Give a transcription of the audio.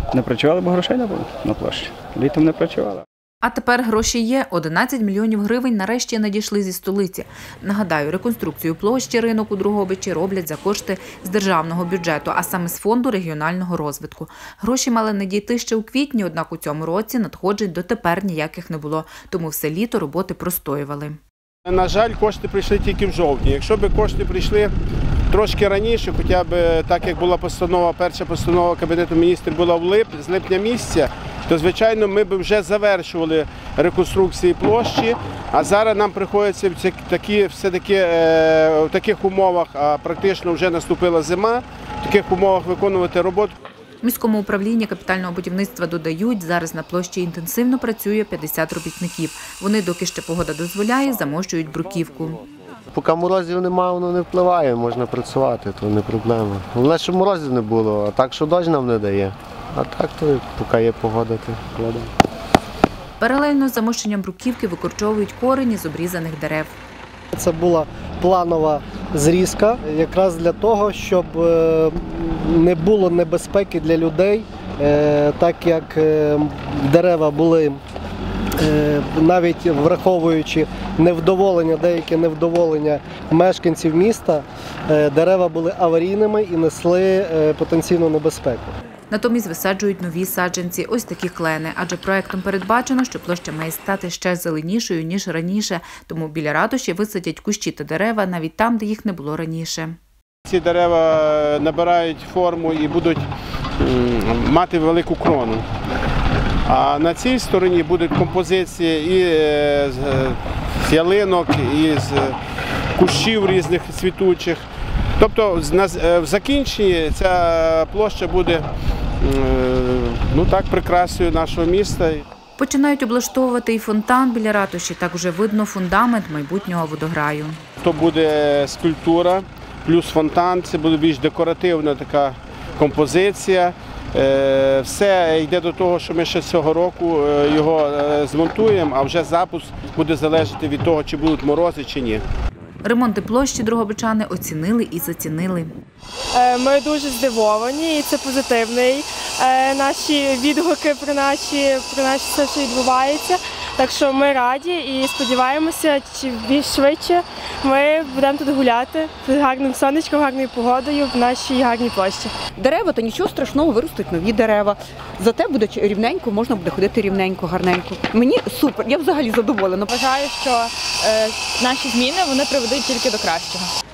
Не працювали, бо грошей не було на площі. Літом не працювали. А тепер гроші є. 11 мільйонів гривень нарешті надійшли зі столиці. Нагадаю, реконструкцію площі ринок у Другобичі роблять за кошти з державного бюджету, а саме з фонду регіонального розвитку. Гроші мали надійти ще у квітні, однак у цьому році надходжень дотепер ніяких не було, тому все літо роботи простоювали. На жаль, кошти прийшли тільки в жовтні. Якщо б кошти прийшли трошки раніше, хоча б так як була постанова, перша постанова Кабінету міністрів була в лип, з липня місяця, то звичайно ми б вже завершували реконструкції площі. А зараз нам приходиться в такі, все-таки е, в таких умовах, а практично вже наступила зима, в таких умовах виконувати роботу. В міському управлінні капітального будівництва додають, зараз на площі інтенсивно працює 50 робітників. Вони, доки ще погода дозволяє, замощують бруківку. Поки морозів немає, воно не впливає, можна працювати, то не проблема. Головне, щоб морозів не було, а так, що дощ нам не дає. А так, то поки є погода, то кладемо. Паралельно з замощенням бруківки викорчовують корені з обрізаних дерев. Це була планова зрізка, якраз для того, щоб е, не було небезпеки для людей, е, так як е, дерева були. Навіть враховуючи невдоволення, деяке невдоволення мешканців міста, дерева були аварійними і несли потенційну небезпеку. Натомість висаджують нові саджанці, ось такі клени. Адже проектом передбачено, що площа має стати ще зеленішою ніж раніше. Тому біля ратуші висадять кущі та дерева навіть там, де їх не було раніше. Ці дерева е, набирають форму і будуть мати велику крону. А на цій стороні будуть композиції і е, з е, ялинок, і з кущів різних цвітучих. Тобто е, в закінченні ця площа буде е, ну так, прикрасою нашого міста. Починають облаштовувати і фонтан біля ратуші. Так вже видно фундамент майбутнього водограю. То буде скульптура, плюс фонтан, це буде більш декоративна така композиція. Е, Все йде до того, що ми ще цього року його змонтуємо, а вже запуск буде залежати від того, чи будуть морози чи ні. Ремонти площі другобичани оцінили і зацінили. Е, Ми дуже здивовані, і це позитивний е, наші відгуки про наші про наше все, що відбувається. Так що ми раді і сподіваємося, чи більш швидше ми будемо тут гуляти з гарним сонечком, гарною погодою в нашій гарній площі. дерева, то нічого страшного, виростуть нові дерева. Зате буде рівненько, можна буде ходити рівненько, гарненько. Мені супер, я взагалі задоволена. Вважаю, що е, наші зміни вони приведуть тільки до кращого.